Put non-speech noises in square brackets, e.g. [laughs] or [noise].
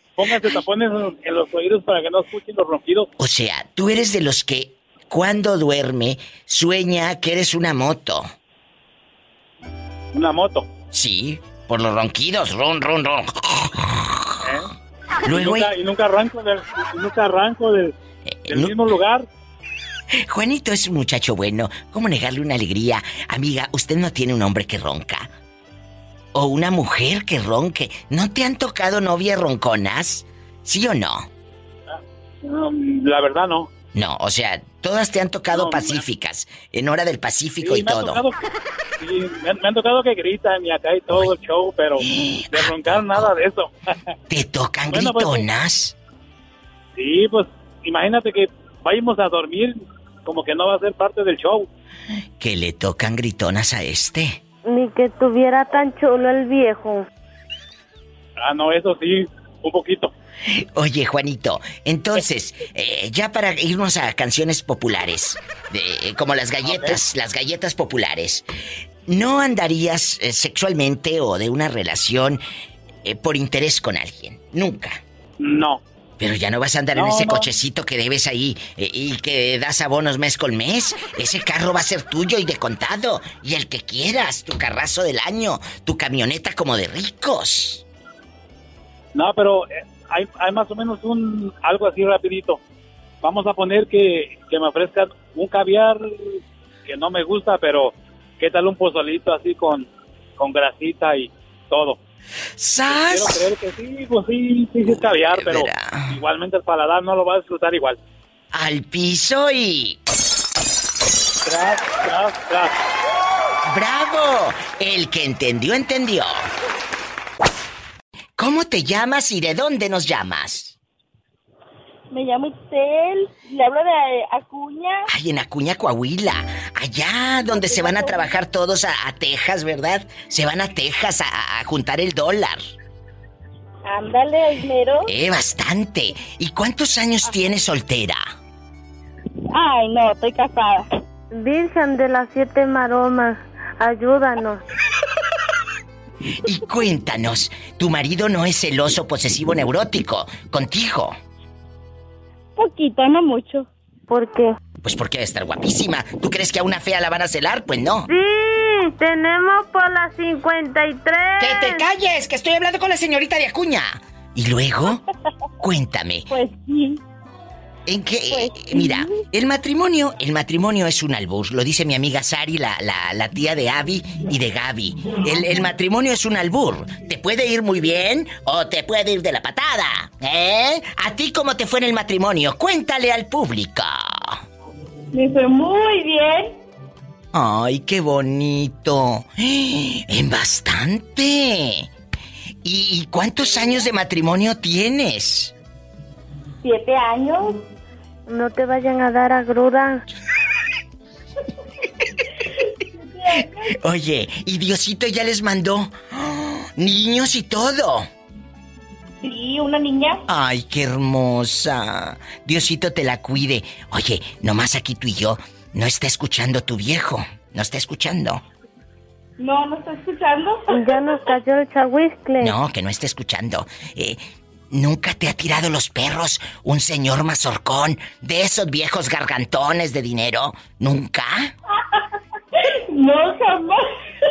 pónganse tapones en, en los oídos para que no escuchen los ronquidos. O sea, tú eres de los que cuando duerme sueña que eres una moto. Una moto. Sí, por los ronquidos, ron, ron, ron. ¿eh? Luego, y, nunca, y nunca arranco del, y nunca arranco del, del mismo lugar. Eh, [laughs] Juanito es un muchacho bueno. ¿Cómo negarle una alegría? Amiga, usted no tiene un hombre que ronca. O una mujer que ronque. ¿No te han tocado novias ronconas? ¿Sí o no? Um, la verdad no. No, o sea, todas te han tocado No, pacíficas, en hora del Pacífico Sí, y me ha todo. tocado- sí, me, han- me han tocado que gritan y acá y todo el show, pero de roncar nada de eso. [laughs] ¿Te tocan Bueno, pues, gritonas? Sí, pues imagínate que vayamos a dormir como que no va a ser parte del show. ¿Que le tocan gritonas a este? Ni que tuviera tan chulo el viejo. Ah, no, eso sí. un poquito. Oye, Juanito, entonces, eh, ya para irnos a canciones populares, de- eh, como las galletas, las galletas populares, ¿no andarías eh, sexualmente o de una relación eh, por interés con alguien? Nunca. No. Pero ya no vas a andar en No, ese no. [laughs] cochecito que debes ahí eh, y que das abonos mes con mes. Ese carro va a ser tuyo y de contado. Y el que quieras, tu carrazo del año, tu camioneta como de ricos. No, pero eh, hay, hay más o menos un algo así rapidito. Vamos a poner que, que me ofrezcan un caviar que no me gusta, pero ¿qué tal un pozolito así con, con grasita y todo? ¡Sas! Quiero creer que Ah, sí, pues sí, sí, sí es caviar, pero igualmente el paladar no lo va a disfrutar igual. Al piso y... Tras, tras, tras. ¡Bravo! El que entendió, entendió. ¿Cómo te llamas y de dónde nos llamas? Me llamo Itzel, le hablo de Acuña. Ay, en Acuña, Coahuila. Allá donde se van a trabajar todos a, a Texas, ¿verdad? Se van a Texas a- a- a juntar el dólar. Ándale, Ismero. Eh, bastante. ¿Y cuántos años tienes soltera? Ay, no, estoy casada. Virgen de las siete maromas, ayúdanos. Y cuéntanos, tu marido no es celoso, posesivo, neurótico. Contigo. Poquito, no mucho. ¿Por qué? Pues porque debe estar guapísima. ¿Tú crees que a una fea la van a celar? Pues no. Sí, Mm, tenemos por las 53. ¡Que te calles! ¡Que estoy hablando con la señorita de Acuña! Y luego, cuéntame. Pues sí. Pues ¿En qué? eh, Mira, el matrimonio, el matrimonio es un albur, lo dice mi amiga Sari, la, la- la tía de Abby y de Gaby. El, el matrimonio es un albur. Te puede ir muy bien o te puede ir de la patada. ¿Eh? ¿A ti cómo te fue en el matrimonio? Cuéntale al público. Me fue muy [gasps] bien. Ay, qué bonito. En bastante. ¿Y, y cuántos años de matrimonio tienes? Siete años. No te vayan a dar agruda. Oye, y Diosito ya les mandó ¡oh! niños y todo. Sí, una niña. Ay, qué hermosa. Diosito te la cuide. Oye, nomás aquí tú y yo. No está escuchando tu viejo. No está escuchando. No, no está escuchando. Ya nos cayó el chahuiscle. No, que no está escuchando. Eh, ¿Nunca te ha tirado los perros un señor mazorcón de esos viejos gargantones de dinero? ¿Nunca? [laughs] No, jamás.